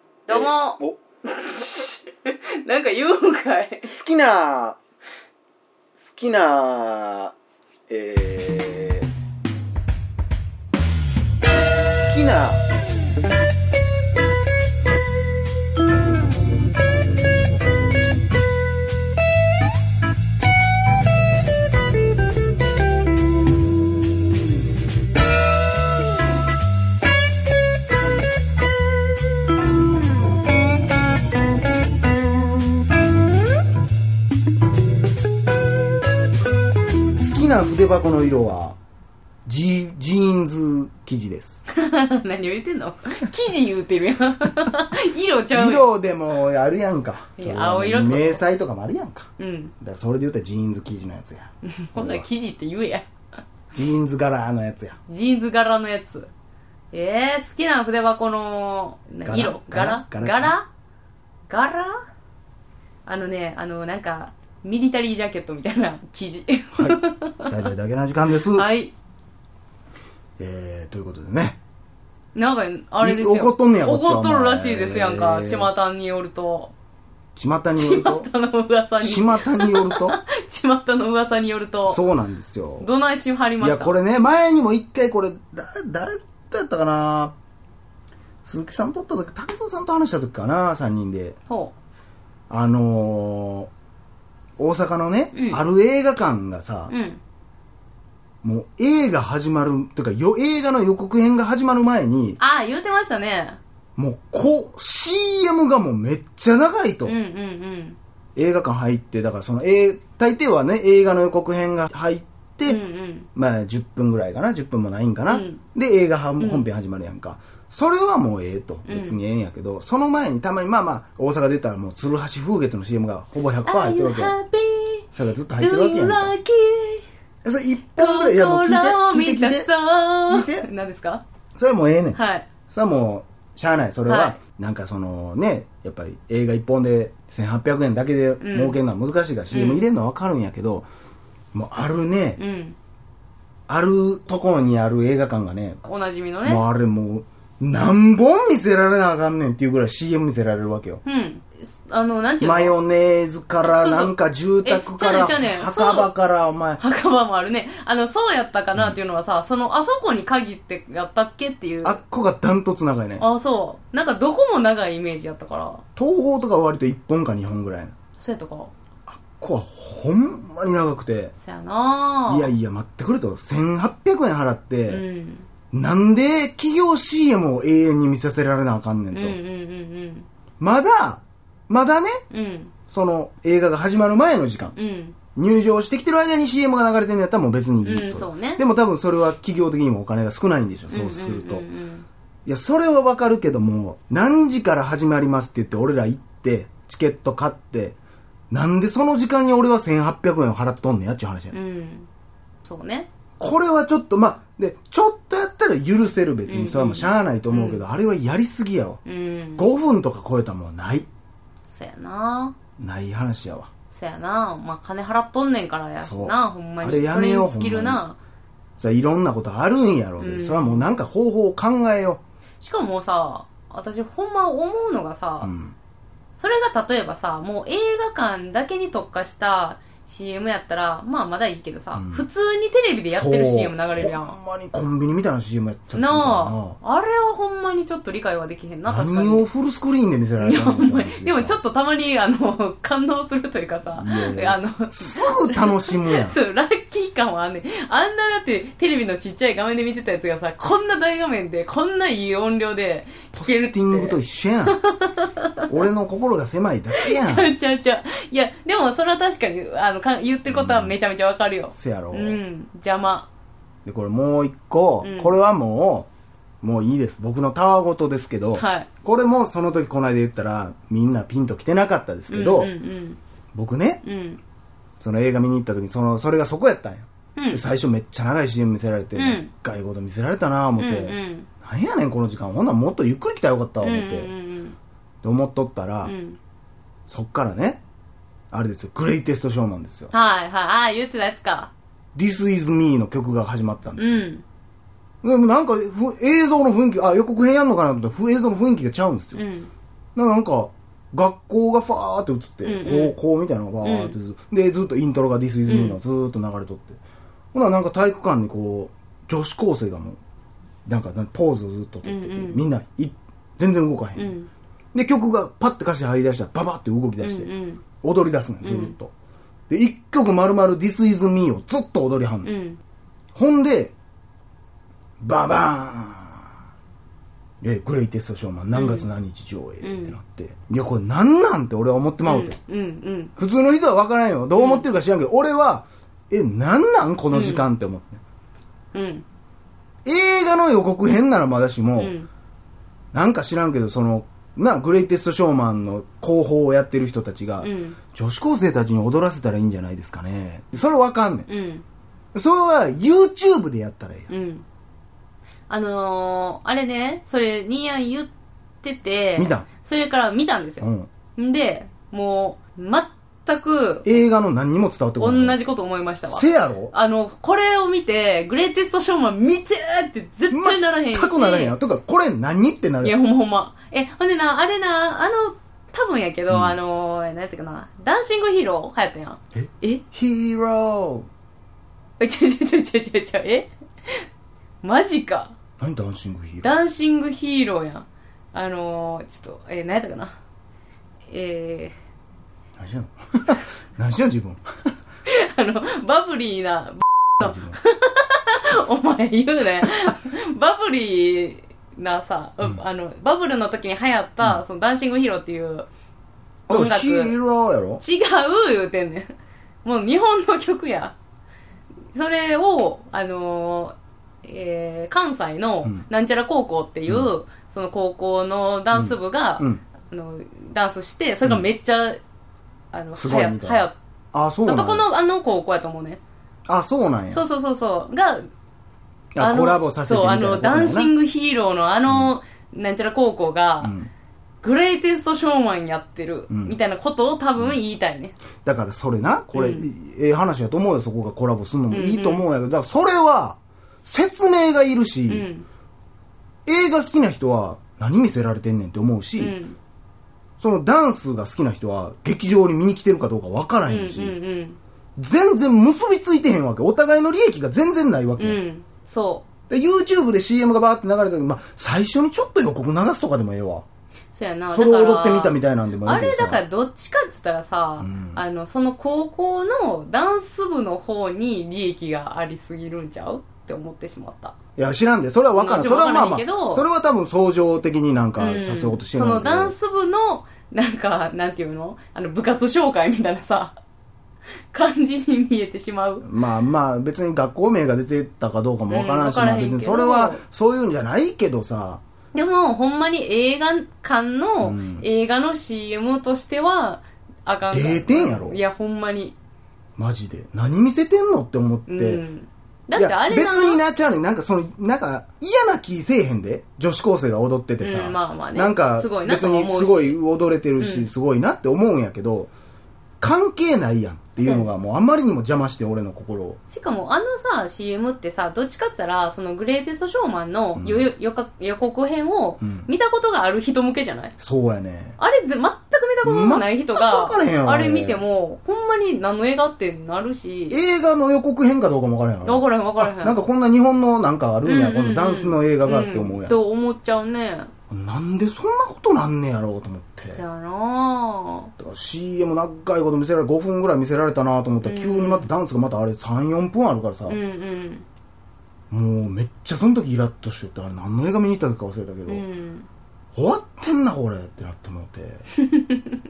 どうもえーお好 なんか言うんかい。 きな、好きな、えー、好きな、好きな筆箱の色は、ジジーンズ生地です。何を言ってんの 生地言うてるやん。 色ちゃうやん。色でもあるやんか。いや青色とか迷彩とかもあるやんか。うん。だからそれで言ったらジーンズ生地のやつ や。ほんなら生地って言えや。ジーンズ柄のやつや。ジーンズ柄のやつ。えー、好きな筆箱の、な柄色柄柄柄柄柄あのね、あの、なんか、ミリタリージャケットみたいな 生地。はい。大体だけな時間です。はい。えー、ということでね。なんか、あれですよ。い怒っとんねやこっちは怒っとるらしいですやんか。えー巷によると。巷によると、巷の噂に。巷による と、巷の噂によると。そうなんですよ。どないしはりいましたや、これね、前にも一回これ、だ、誰とやったかな鈴木さんとった時、竹蔵さんと話した時かな、3人で。ほあのー、大阪のね、うんある映画館がさう。、うん。もう映画始まる、というかよ、映画の予告編が始まる前に、ああ、言うてましたね。もう、こう、CM がもうめっちゃ長いと。うんうんうん。映画館入って、だからその、えー大抵はね、映画の予告編が入って、うんうん。まあ10分ぐらいかな、10分もないんかな。うんで、映画は本編始まるやんか。それはもうええと。うん別にええんやけど、その前にたまに、まあまあ、大阪で言ったらもう、鶴橋風月の CM がほぼ100%入 Are ってる you わけやん。 happy? それがずっと入ってる Do わけや you んか。 like it? それ1本ぐらい、いやもう聞いて、聞いて、聞いて。聞いて 何ですかそれはもうええねん。はい。それはもう、しゃあない。それは、はいなんかそのね、やっぱり映画1本で1800円だけで儲けるのは難しいから、CM 入れるのはわかるんやけど、もうあるね、うん。あるところにある映画館がね、おなじみのもうね。あれもう、何本見せられなあかんねんっていうぐらい CM 見せられるわけよ。うん。あの、なんていうマのヨネーズから、そうそうなんか住宅から、えちゃうねんちゃうねんそう墓場から、お前、墓場もあるね。あの、そうやったかなっていうのはさ、その、あそこに限ってやったっけっていう。あっこがダントツ長いねん。あ、そう。なんかどこも長いイメージやったから。東宝とかは割と1本か2本ぐらい。そうやったか。あっこはほんまに長くて。そやないいやいや、待ってくれと。1800円払っうて、ん。なんで企業 CM を永遠に見させられなあかんねうんんと。うんうんまだ、まだね、うん。うん。その映画が始まる前の時間。うん。入場してきてる間に CM が流れてるんやったらもう別にいいうんそうねでも多分それは企業的にもお金が少ないんでしょ、そうすると。んんうんうんいや、それはわかるけども、何時から始まりますって言って俺ら行って、チケット買って、なんでその時間に俺は1800円を払っとんねやっていう話やねんうん。そうね。これはちょっと、まあ、で、ちょっとやったら許せる別うんうに、んそれはもうしゃあないと思うけど、あれはやりすぎやわ。うん。 5分とか超えたもんはない。そやなない話やわ。そやなまあ、金払っとんねんからやしなそうほんまに。あれやめようそれに尽きるほんなそれはいろんなことあるんやろうけど、うんそれはもうなんか方法を考えよしかもさ、私ほんま思うのがさ、う。うん。それが例えばさ、もう映画館だけに特化した CM やったら、まあまだいいけどさ、うん普通にテレビでやってるそう CM 流れるやほん。んまにコンビニみたいな CM やっちゃってるなからあ、あれはほんまにちょっと理解はできへんな、な確かに。何をフルスクリーンで見せられいたや、のほんまに。でもちょっっとたまに、あの、 感動するというかさ、いやいやあの、と。すぐ楽しむやん。そう、ラッキー感はあんねん。あんなだって、テレビのちっちゃい画面で見てたやつがさ、こんな大画面で、こんないい音量でポ 聞スけるっテて。ィングと一緒やん。俺の心が狭いだけやん。 ちゃうちゃうちゃう。いや、でもそれは確かに、あの、か言ってることはめちゃめちゃわかるよ。せやろ。うん、邪魔。で、これもう一個、うんこれはもう、もういいです。僕のタワごとですけど、はい。これもその時この間言ったら、みんなピンと来てなかったですけど、うんうん僕ね、うん。うん。その映画見に行った時に、その、それがそこやったんや。うでん。最初めっちゃ長い CM 見せられて、うん外語で見せられたなぁ思って、うんうんなんやねんこの時間、ほんなんもっとゆっくり来たらよかったわ思って、うんうんうんで思っとったら、うんうん。そっからね、あれですよ、グレイテストショーマンですよ。はいはい、ああ、言ってたやつか。 This is me の曲が始まったんですうん。でもなんかふ映像の雰囲気あ予告編やんのかなと思ったらふ映像の雰囲気がちゃうんですよ、うん。ななんか学校がファーって映って、うんうん高校みたいなのがファーって映って、でずっとイントロが「This is me」のずーっと流れとって、ほななんか体育館にこう女子高生がもうなんかなんポーズをずっととってて、うんうんみんない全然動かへん、うん。で曲がパッて歌詞入り出したらババって動きうん。出うして、ん。踊り出すねんずーっと、で一曲丸々「This is me」をずっと踊りはんねんうん。ほんで、ババーンえ、グレイテストショーマン何月何日上映ってなって、いや、これなんなんて俺は思ってまうて。うん。うん。普通の人は分からんよ。どう思ってるか知らんけど、俺は、え、なんなんこの時間って思って。うん。映画の予告編ならまだしも、うん。なんか知らんけど、その、な、グレイテストショーマンの広報をやってる人たちが、うん。女子高生たちに踊らせたらいいんじゃないですかね。それわかんねうん。ん。それは YouTube でやったらいいやん。うん。あのー、あれね、それ、ニーヤン言ってて、見たそれから見たんですよ。うん。んで、もう、全く、映画の何にも伝わってこない。同じこと思いましたわ。せやろあの、これを見て、グレイテストショーマン見てーって絶対ならへんし。全くならへんやん。とか、これ何ってないるやや、ん。ほんまほんま。え、ほんでな、あれな、あの、多分やけど、うんあの、何やったかな、ダンシングヒーロー流行ったやん。ええヒーロえちょちょちょちょちょちょ、えマジか。ー。何ダンシングヒーローダンシングヒーローやん。あの、ちょっと、え、何やったかな。え何しやんの 何しやん自分。ー、 あの、バブリーな、自分お前 言うね。バブリーなさ、うんあの、バブルの時に流行った、そのダンシングヒーローっていう音楽。ヒーローやろ違う言うてんねん。もう日本の曲や。それを、あのーえー関西のうんなんちゃら高校っていう、その高校のダンス部が、うん。あのダンスして、それがめっちゃ、あの、す流ごい行み流たいな行っあ、そうなたんとこや。の、あの高校やと思うね。あ、そうなんやそ。うそうそうそう。が、ああのコラボさせてみたいなそこう、あとの、やダな。ンシングヒーローのあの、なんちゃら高校が、うん。グレイテストショーマンやってる、うんみたいなことを多分言いたいね。だからそれな、これ、うんいええ話やと思うよ、そこがコラボするのもいいと思うんやけど、だからそれは、説明がいるし、うん。映画好きな人は、何見せられてんねんって思うし、うん。そのダンスが好きな人は、劇場に見に来てるかどうかわからうん。うへんし、ん。全然結びついてへんわけ。お互いの利益が全然ないわけうん。うや。ん。そう。で YouTube で CM がバーって流れたけど、まあ、最初にちょっと予告流すとかでもええわ。そうやな。それをだから踊ってみたみたいなんでもえあえけどれさだからどっちかっつったらさ、うんあの、その高校のダンス部の方に利益がありすぎるんちゃうって思ってしまった。いや、知らんで。それはわからん。もそちろれはんまあわまからんけどあ、それは多分、相乗的になんかうさんせようとしてるそんだのけどダンス部の、なんか、なんていうのあの、部活紹介みたいなさ、 感じに見えてしまう。まあまあ、別に学校名が出てたかどうかもわからんし、うんわかまらへあんけ別どにそれは、そういうんじゃないけどさ、でも、ほんまに映画館の、うん映画の CM としては、あかんかった。 0点やろいや、ほんまに。マジで。何見せてんのって思って。うん。だってあれいや別になっちゃうねんなんかその、なんか嫌な気せえへんで。女子高生が踊っててさ。うんまあまあねなんか、すごいな別とも思うしにすごい踊れてるうんし、すごいなって思うんやけど、関係ないやんっていうのがもうあまりにも邪魔して俺の心を。しかもあのさ、CM ってさ、どっちかって言ったら、そのグレイテストショーマンの予,、う予告予告編をうん見たことがある人向けじゃないそうやね。あれぜ、全く見たことのない人全く分からへんやが、ろあれ見ても、ほんまに何の映画ってなるし、映画の予告編かどうかもわからへんやろわからへんわからへん。あなんかこんな日本のなんかあるんや、うんうんうんこのダンスの映画がって思うやんと思っちゃうね。なんでそんなことなんねやろうと思って。そやなだから CM 長いこと見せられ、5分ぐらい見せられたなと思ったら、急にまたダンスがまたあれ3、4分あるからさ。ぁうんうん。もうめっちゃその時イラッとしちゃってあれ何の映画見に行ったか忘れたけど、うん。終わってんなこれってなって思って